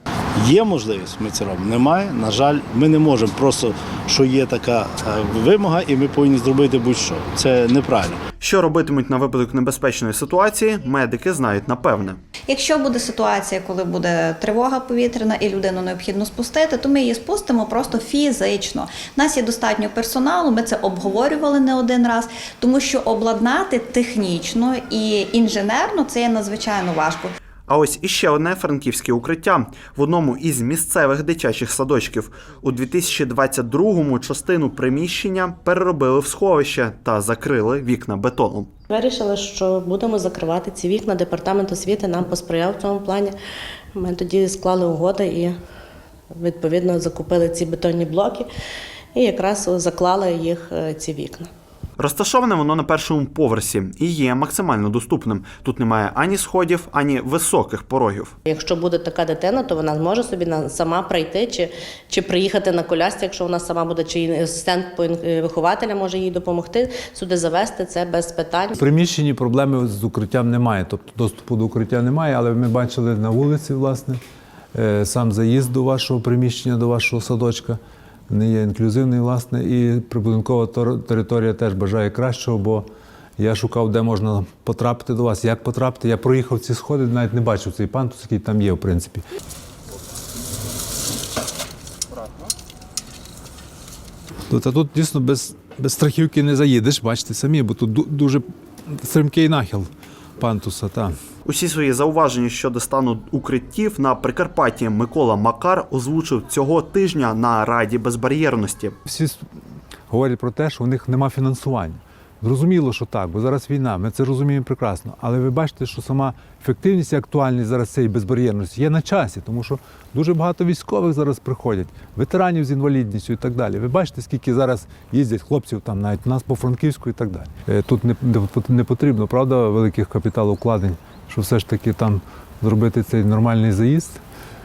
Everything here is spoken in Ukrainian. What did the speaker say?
Є можливість, ми це робимо. Немає. На жаль, ми не можемо просто, що є така е, вимога, і ми повинні зробити будь-що. Це неправильно. Що робитимуть на випадок небезпечної ситуації, медики знають напевне. Якщо буде ситуація, коли буде тривога повітряна і людину необхідно спустити, то ми її спустимо просто фізично. У нас є достатньо персоналу, ми це обговорювали не один раз, тому що обладнати технічно і інженерно це є надзвичайно важко. А ось іще одне франківське укриття в одному із місцевих дитячих садочків. У 2022-му частину приміщення переробили в сховище та закрили вікна бетоном. Вирішили, що будемо закривати ці вікна. Департамент освіти нам посприяв в цьому плані. Ми тоді склали угоди і відповідно закупили ці бетонні блоки і якраз заклали їх е, ці вікна. Розташоване воно на першому поверсі і є максимально доступним. Тут немає ані сходів, ані високих порогів. Якщо буде така дитина, то вона зможе собі сама прийти чи, чи приїхати на колясці, якщо вона сама буде, чи асистент е, вихователя може їй допомогти сюди завести це без питань. В приміщенні проблеми з укриттям немає, тобто доступу до укриття немає, але ми бачили на вулиці, власне, е, сам заїзд до вашого приміщення, до вашого садочка не є інклюзивний, власне, і прибудинкова територія теж бажає кращого, бо я шукав, де можна потрапити до вас, як потрапити. Я проїхав ці сходи, навіть не бачив цей пантус, який там є, в принципі. Тут, а тут дійсно без, без страхівки не заїдеш, бачите самі, бо тут дуже стрімкий нахил пантуса. Та. Усі свої зауваження щодо стану укриттів на Прикарпатті Микола Макар озвучив цього тижня на Раді безбар'єрності. Всі говорять про те, що у них нема фінансування. Зрозуміло, що так, бо зараз війна, ми це розуміємо прекрасно. Але ви бачите, що сама ефективність і актуальність зараз цієї безбар'єрності є на часі, тому що дуже багато військових зараз приходять, ветеранів з інвалідністю і так далі. Ви бачите, скільки зараз їздять хлопців там навіть у нас по Франківську і так далі. Е, Тут не, потрібно, правда, великих капіталовкладень, щоб все ж таки там зробити цей нормальний заїзд.